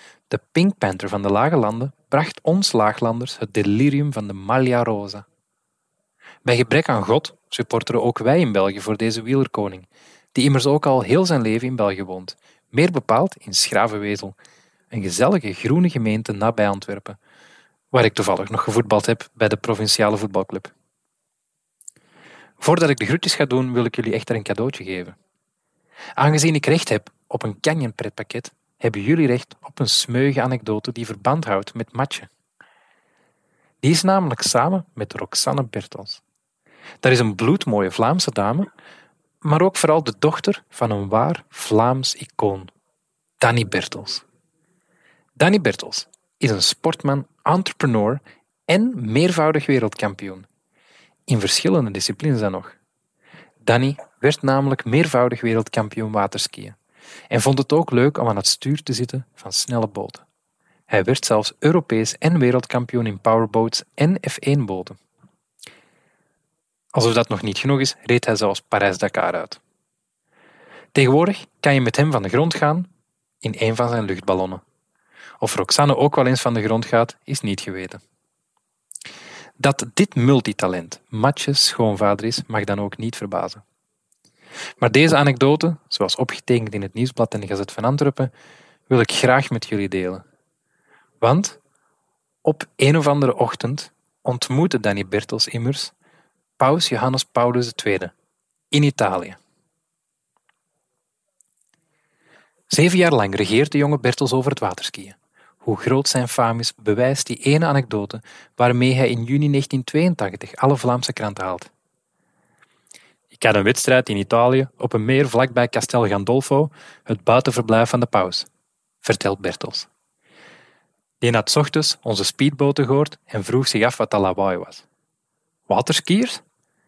De Pink Panther van de Lage Landen bracht ons laaglanders het delirium van de Maglia Rosa. Bij gebrek aan God supporteren ook wij in België voor deze wielerkoning, die immers ook al heel zijn leven in België woont, meer bepaald in Schravenwezel, een gezellige groene gemeente nabij Antwerpen, waar ik toevallig nog gevoetbald heb bij de provinciale voetbalclub. Voordat ik de groetjes ga doen, wil ik jullie echter een cadeautje geven. Aangezien ik recht heb op een Canyon pretpakket, hebben jullie recht op een smeuïge anekdote die verband houdt met Matje. Die is namelijk samen met Roxanne Bertels. Dat is een bloedmooie Vlaamse dame, maar ook vooral de dochter van een waar Vlaams icoon, Danny Bertels. Danny Bertels is een sportman, entrepreneur en meervoudig wereldkampioen. In verschillende disciplines dan nog. Danny werd namelijk meervoudig wereldkampioen waterskiën en vond het ook leuk om aan het stuur te zitten van snelle boten. Hij werd zelfs Europees en wereldkampioen in powerboats en F1-boten. Alsof dat nog niet genoeg is, reed hij zelfs Parijs-Dakar uit. Tegenwoordig kan je met hem van de grond gaan in een van zijn luchtballonnen. Of Roxanne ook wel eens van de grond gaat, is niet geweten. Dat dit multitalent Matjes schoonvader is, mag dan ook niet verbazen. Maar deze anekdote, zoals opgetekend in het nieuwsblad en de Gazet van Antwerpen, wil ik graag met jullie delen. Want op een of andere ochtend ontmoette Danny Bertels immers Paus Johannes Paulus II in Italië. Zeven jaar lang regeert de jonge Bertels over het waterskiën. Hoe groot zijn faam is, bewijst die ene anekdote waarmee hij in juni 1982 alle Vlaamse kranten haalt. Ik had een wedstrijd in Italië op een meer vlakbij Castel Gandolfo, het buitenverblijf van de paus, vertelt Bertels. Die had 's ochtends onze speedboten gehoord en vroeg zich af wat dat lawaai was. Waterskiers?